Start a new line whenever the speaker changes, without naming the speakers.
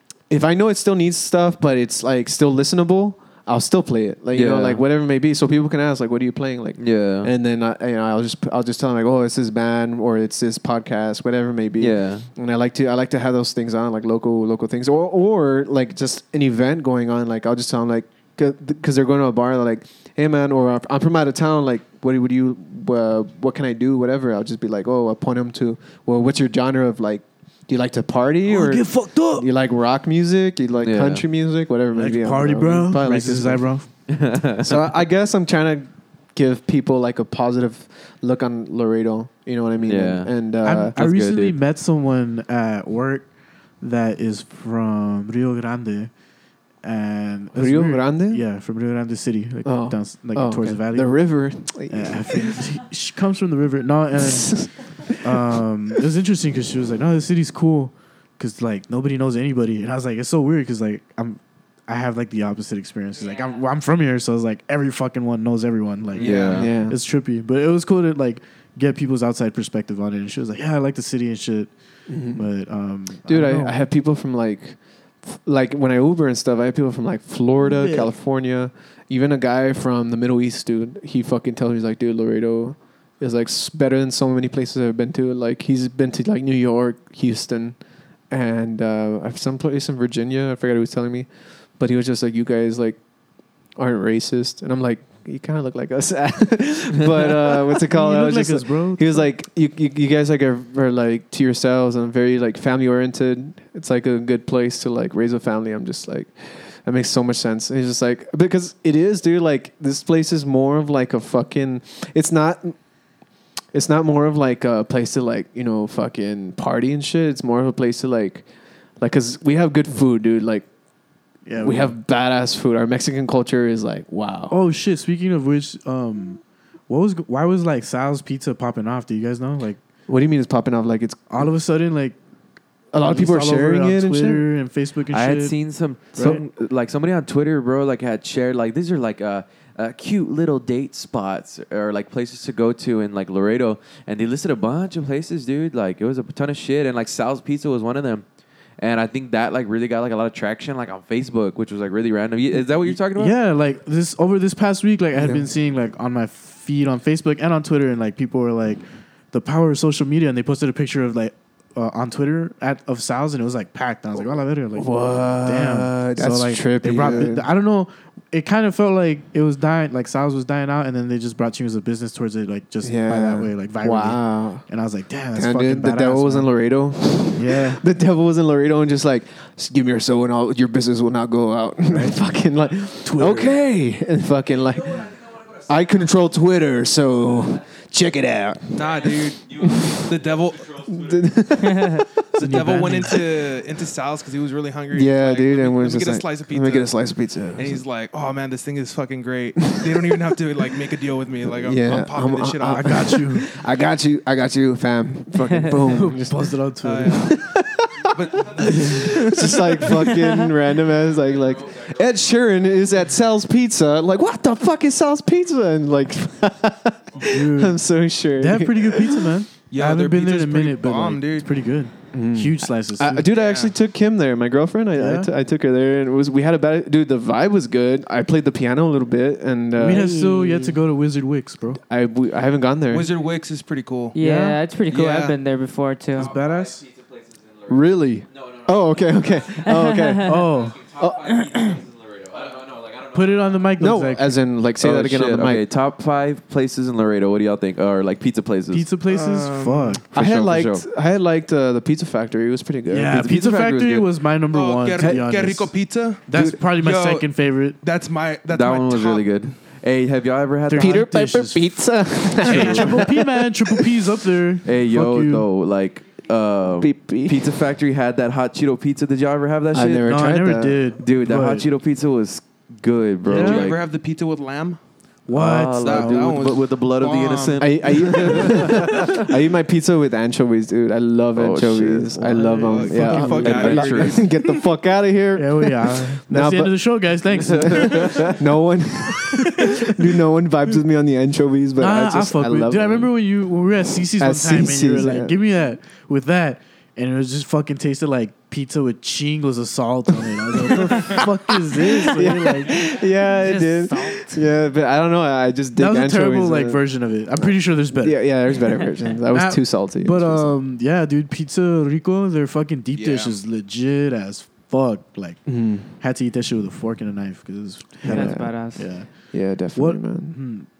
if I know it still needs stuff, but it's like still listenable, I'll still play it. Like you know,
Yeah.
like whatever it may be. So people can ask, like, what are you playing? Like,
yeah.
and then I, you know, I'll just I'll just tell them like, oh, it's this band or it's this podcast, whatever it may be.
Yeah.
And I like to I like to have those things on like local local things or or like just an event going on. Like I'll just tell them like because they're going to a bar they're like, hey man, or I'm- I'm from out of town. Like what would you uh, what can I do? Whatever. I'll just be like, oh, I'll point them to well, what's your genre of like. Do you like to party or
get fucked up.
You like rock music? You like
Yeah.
country music? Whatever. it may
Like
be, I
a
don't
party,
know.
bro.
Probably like
Raises
this
his eyebrow.
so I- I guess I'm trying to give people like a positive look on Laredo. You know what I mean?
Yeah.
And, and
I'm-
uh,
I
good,
recently
dude.
met someone at work that is from Rio Grande, and it was
Rio
weird.
Grande?
yeah, from Rio Grande City, like
Oh.
down, s- like
Oh,
towards
okay.
the valley.
the river.
Yeah, I think she, she comes from the river. No, and um, it was interesting because she was like, "No, the city's cool," because like nobody knows anybody, and I was like, "It's so weird," because like I'm, I have like the opposite experience. 'Cause, Like I'm, well, I'm from here, so it's like every fucking one knows everyone. Like
Yeah.
Yeah.
it's trippy, but it was cool to like get people's outside perspective on it. And she was like, "Yeah, I like the city and shit," but um,
Mm-hmm. Dude,
don't
I,
know.
I have people from like, f- like when I Uber and stuff, I have people from like Florida,
Yeah.
California, even a guy from the Middle East, dude. He fucking tells me, he's like, dude, Laredo is like s- better than so many places I've been to. Like, he's been to like New York, Houston, and uh, I've some place in Virginia. I forgot who was telling me, but he was just like, you guys like aren't racist. And I'm like, you kind of look like us. but uh, what's it called?
You
I
look
was
like
just
us, bro.
He was like, you, you, you guys like are, are like to yourselves and very like family oriented. It's like a good place to like raise a family. I'm just like, that makes so much sense. And he's just like, because it is, dude. Like this place is more of like a fucking. It's not. It's not more of like a place to like you know fucking party and shit. It's more of a place to like, like because we have good food, dude. Like.
Yeah,
we
we-
have badass food. Our Mexican culture is like wow.
Oh shit! Speaking of which, um, what was why was like Sal's Pizza popping off? Do you guys know? Like,
What do you mean it's popping off? Like it's
all of a sudden, like
A lot
it's
of people are
all over
sharing
on
it and shit?
Twitter and Facebook and
I
shit.
had seen some,
Right?
some like somebody on Twitter, bro, like had shared like these are like uh, uh, cute little date spots or like places to go to in like Laredo, and they listed a bunch of places, dude. Like it was a ton of shit, and like Sal's Pizza was one of them. And I think that like really got like a lot of traction like on Facebook, which was like really random. You- Is that what you're talking about?
Yeah, like this over this past week, like I had
Yeah.
been seeing like on my feed on Facebook and on Twitter, and like people were like, the power of social media, and they posted a picture of like. Uh, on Twitter at of Sal's and it was like packed. And I was like, "Oh, la verga!" Like,
What?
damn,
That's
like, They
trippy,
brought,
dude.
I don't know. It kind of felt like it was dying, like Sal's was dying out, and then they just brought you as a business towards it, like just by
Yeah.
that way, like virally.
Wow.
And I was like, "Damn, that's
Damn,
fucking
dude, the
badass,
devil was in
man.
Laredo.
Yeah,
the devil was in Laredo and just like, "Just give me your soul and all your business will not go out. And fucking like, okay, and fucking like, I control Twitter, so check it out.
Nah, dude. the devil. The, devil went into into Sal's because he was really hungry. He's
Yeah,
like,
dude,
Let
and
me,
was
let me
just
get a
like,
slice of
let
pizza.
me get a slice of pizza.
And he's like, "Oh man, this thing is fucking great. They don't even have to like make a deal with me. Like, I'm,
yeah,
I'm popping this shit off.
you.
I got you. I got you, fam. Fucking boom.
Just posted on Twitter.
Uh,
It's just like fucking random ass like like Ed Sheeran is at Sal's Pizza. Like what the fuck is Sal's Pizza? And like I'm so sure
They have pretty good pizza, man.
Yeah,
I
their
haven't been there in a
pizza's pretty
minute, but
bomb,
like, it's pretty good. Huge slices.
Mm. I,
too.
dude, I actually took Kim there. My girlfriend, I, I,
Yeah?
t- I took her there, and it was we had a bad dude. The vibe was good. I played the piano a little bit, and uh,
we have still yet to go to Wizard Wicks, bro.
I we, I haven't gone there.
Wizard Wicks is pretty cool.
Yeah, it's pretty cool.
Yeah.
I've been there before too. It's
badass.
Really? Oh, okay, okay, oh, okay.
oh. Put it on the mic.
No, as in like say
Oh,
that again on
shit.
the mic.
Okay, top five places in Laredo. What do y'all think? Or like pizza places?
Pizza places? Fuck.
For
I had
sure, for
liked
sure.
I had liked uh, the Pizza Factory. It was pretty good.
Yeah, Pizza, Factory, was, my number
Oh,
one.
que-
to be
que
honest.
rico pizza.
That's
Dude,
probably my
yo,
second favorite.
That's my that's
that
my
one was
top
really good. Hey, have y'all ever had
They're
the
hot dishes.
Pizza.
Hey, Triple P man, Triple P's up there.
Hey, yo,
Fuck you.
though, like uh, Pizza Factory had that hot Cheeto pizza. Did y'all ever have that
I
shit?
never
No, I tried never that. did,
Dude, that
but-
hot Cheeto pizza was good, bro.
Did you
Like,
ever have the pizza with lamb?
What?
Ah,
oh, like,
That-
dude,
that
with,
was
with the blood of the
bomb.
innocent.
I, I, eat, I eat my pizza with anchovies, dude. I love
Oh, shit.
anchovies. I love them.
Fucking
Yeah,
fuck
I- I
outta
love-
here.
get the fuck out of here.
Yeah, we are. That's
Nah,
the
but-
end of the show, guys. Thanks.
no one, dude. No one vibes with me on the anchovies, but
nah,
I just
I
I,
fuck with.
love.
Dude, I
them.
remember when you when we were at CC's
At
one time and you were
CC's,
like,
yeah.
"Give me that with that," and it was just fucking tasted like pizza with chingles of salt on it. I was like, "What the fuck is this?" dude?" Like,
Yeah, I did. Yeah, but I don't know. I just dig
that was a
anchovies
terrible like
uh,
version of it. I'm pretty sure there's better.
Yeah, yeah. There's better versions. That was
Uh,
too salty.
But um, yeah, dude, Pizza Rico, their fucking deep dish
Yeah.
is legit as fuck. Like,
Mm. Hmm.
had to eat that shit with a fork and a knife because it was
Yeah, that's
yeah.
badass.
Yeah.
yeah,
What?
definitely, man.